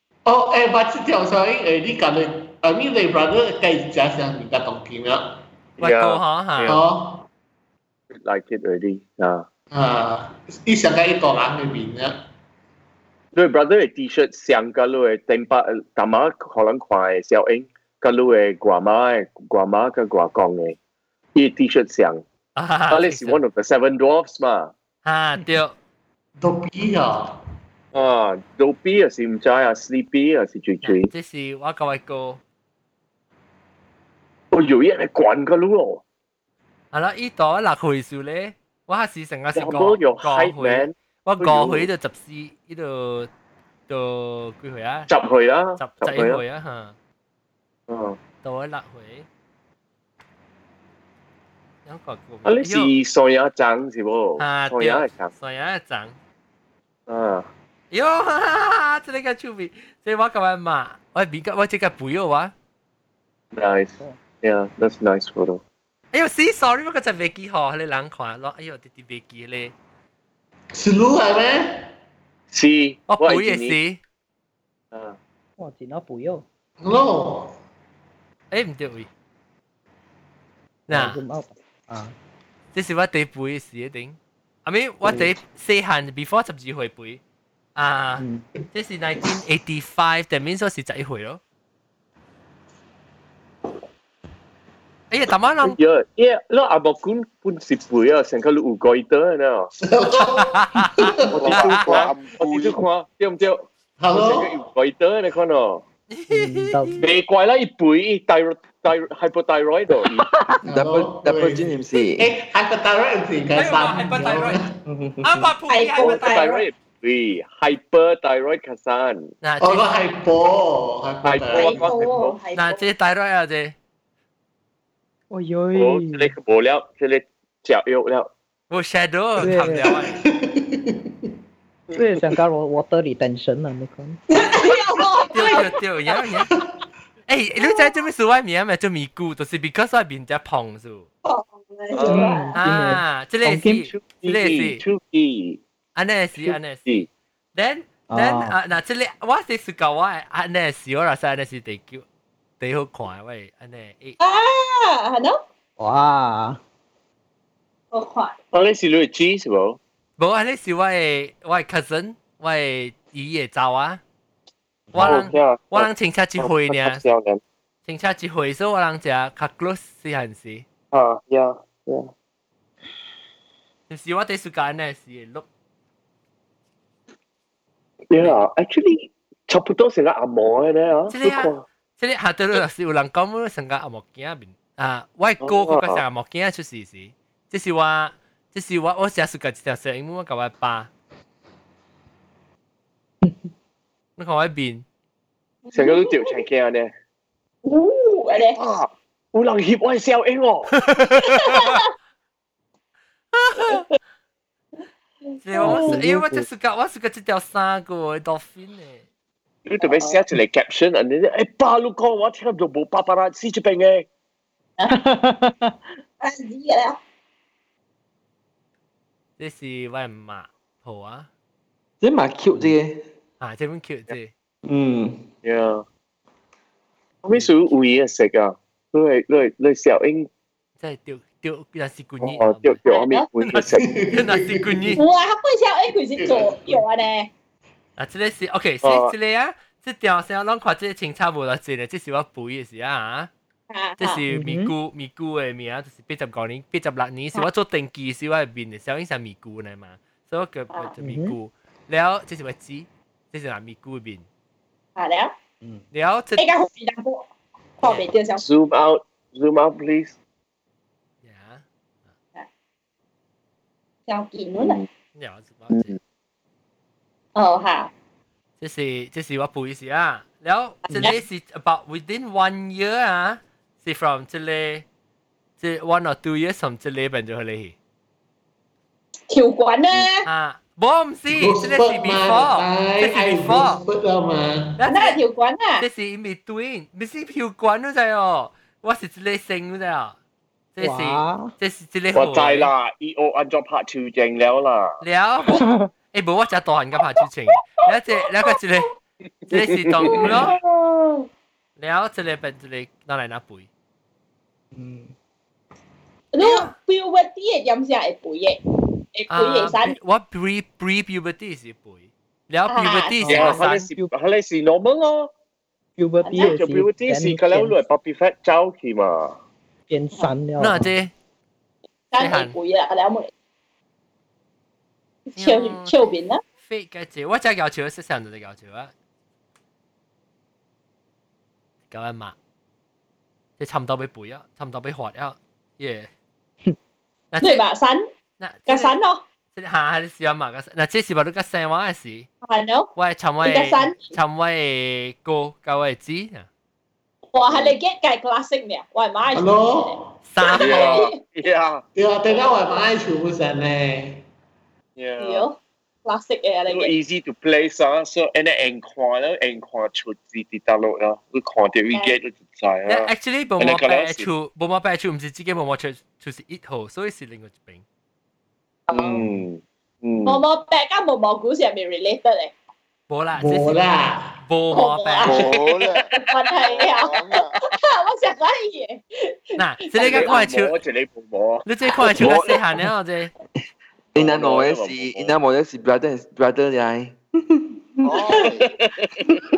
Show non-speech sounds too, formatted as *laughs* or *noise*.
Oh, eh, but still, sorry, eh, ni kalau, I mean, they brother kai jas yang minta tongking lah. Yeah, Oh, yeah. Like it already. Yeah. ah, ni sangat itu lah, ni bina. 对，brother 嘅 T-shirt 上加路嘅頂巴，大媽可能看嘅小英，加路嘅掛媽嘅掛媽嘅掛公嘅，依 T-shirt 上。啊，Alex is one of the seven dwarfs 嘛。啊对。 Dopi 啊。啊，Dopey À, 啊是唔知啊，Sleepy à, 啊是最最。这是我搞外歌，我有一日滾加路咯。啊啦依度六岁数咧，我还是成个是有冇有五 height 岁 man？，我五岁就十四，依度就几岁啊？十歲啦十十十一歲啦岁啊吓，嗯，到我六岁。有個啊你是上一陣是不？啊上一对，陣。所以一陣。啊，哟，哈哈 *laughs* 哈！这里个趣味，这我干嘛？我比个我这个不要啊！ Nice. Yeah, that's nice photo. 哎呦，see sorry，我个只飞机号，你冷看咯，哎呦，滴滴飞机咧，是路来咩？是，我背也是，啊，我见到哦不要。 No，哎唔对位，嗱，啊，这是我第背嘅事一定，阿咪我第细汉 before 十二岁背，啊，这是 Ah, nineteen eighty five，that means 我是十一岁咯。哎呀，大妈人。 Yeah, yeah. Lo abang kun pun si puya sangka lu ugoi te na. 我哋都看，我哋都看，對唔對？ Hello？我成個要鬼得你看哦， *laughs* 唔未怪啦，一背 thyroid hypothyroid 度。 Double double Jin 唔是， Eh, hyperthyroid 是应该三。hyperthyroid，阿伯配 hypothyroid，喂，hyperthyroid 卡山。嗱，哦，個 hypo，hypo， hypo，嗱，即係大多啊，即哎我呦，這裡無了，這裡食肉了。我 shadow 含料啊，这香港我我得你单身啊，你看，掉掉掉，有有。哎，你知做咩事？我名咪做咪姑，就是 because 我面只胖數。嗯啊，即係是，即係是， Chuki，安尼是安尼是。是 Then then 啊，嗱，即係我是是講我安尼是，我係安尼是第九，第好看喂，安尼。啊，係咯，哇！好快，我你是你 G 是無？冇啊！呢是我嘅我嘅 cousin，我嘅姨嘅走啊。我人我人清車一回呢，清車一回，所以我人食較 close 是很是。啊，yeah yeah。就是我第暑假呢是錄 Yeah，actually 差不多成個阿嬷嘅咧啊。即係啊，即係下底落是有人講我成個阿莫鏡面啊，我嘅歌嗰個成阿莫鏡出事事，即是我即是我我食暑假一條蛇，因為我甲我爸。你看我面，成個都掉齊鏡咧。哦，咧，啊，有人協我笑英 *laughs* 哦。即係我因為我只暑假我暑假一條衫個 dolphin 呢。你特別寫出嚟 caption，人哋誒巴魯哥，我聽到冇巴巴拉斯出病嘅。啊，知嘅啦，这是我的妈，好啊，即嘛 cute Hmm. 啫，啊，这边 cute 啫，嗯，yeah，我咪属于有嘢食啊，都系都系都系小英，即系钓钓那是冠衣，哦，叫叫我咪有嘢食，那是冠衣。哇，他不晓得佢是做药呢，啊，这个是 OK，这哦这个啊，这条先咱看这个清差无多钱嘞，这是我肥的时啊啊。啊，这是咪姑咪姑的名，就是八十九年、八十六年，是我做登记是我的面的，小英是咪姑的嘛，所以我叫叫咪姑。然后这是我姊，这是咪姑的面。啊了，然后这你家好肥大哥，靠边钓上， zoom out zoom out please，上见到啦，然后这个哦哈，这是这是我背时啊。然后这里是 about within one year 啊，是 from 这里这 one or two years from 这里变咗去条管呢，啊。冇唔是， Ghost 这 bird 个是嘛 before，拜这拜是 before。 Ghost bird 啊嘛那条管啊这，是 in between，不是票管都知哦，我是这类型的哦，这是哇这是这类我知。啦，E O 按照拍超正了啦，了，诶，无我只大人家拍剧情，了这了个这类，这是动物咯，了这类变这类拿来拿背，你标物啲嘢飲先係背嘅，係 À, 背嘅山，我 pre pre puberty 是背，了 puberty 是啊我哈生利是哈利是 normal 咯，puberty 叫 beauty 是佢兩類 puppy fat 走去嘛，变身了。那这山係背啊，我哋有冇嚟？超超邊啦， fake 嘅字，我只搞笑，识上就只搞笑啊，搞一抹，啊即差唔多俾背啊，差唔多俾學啊，耶！嗱你話山即嘅山咯，即下下啲試下抹嘅，嗱即是話你嘅聲話嘅事，係咯，我係尋你嘅位山尋位高夠位知啊，我係你 get 嘅 classic 咩？我係買 Hello， *laughs* Ya, 三號 yeah 對啊，等下我買全部神咧， yeah。屌 classic 嘅你 so get， easy to place 啊，so and then 硬看啦，硬看出字跌得落啦，會看到會 get ah. 就知啦。 ，actually 冇冇擺出，冇冇擺出，唔是自己冇冇出，就是一號，所以是另外一邊。嗯嗯毛毛白加毛毛股上面 related 嚟，冇啦，冇啦，冇冇 *laughs* 擺。冇啦，問題啊，我想講嘢，嗱，即你而家看出，我就你冇摸，你即看出嘅細行咧，我即。你那我也是，你那我也是 eh, brother and brother eh. 嚟，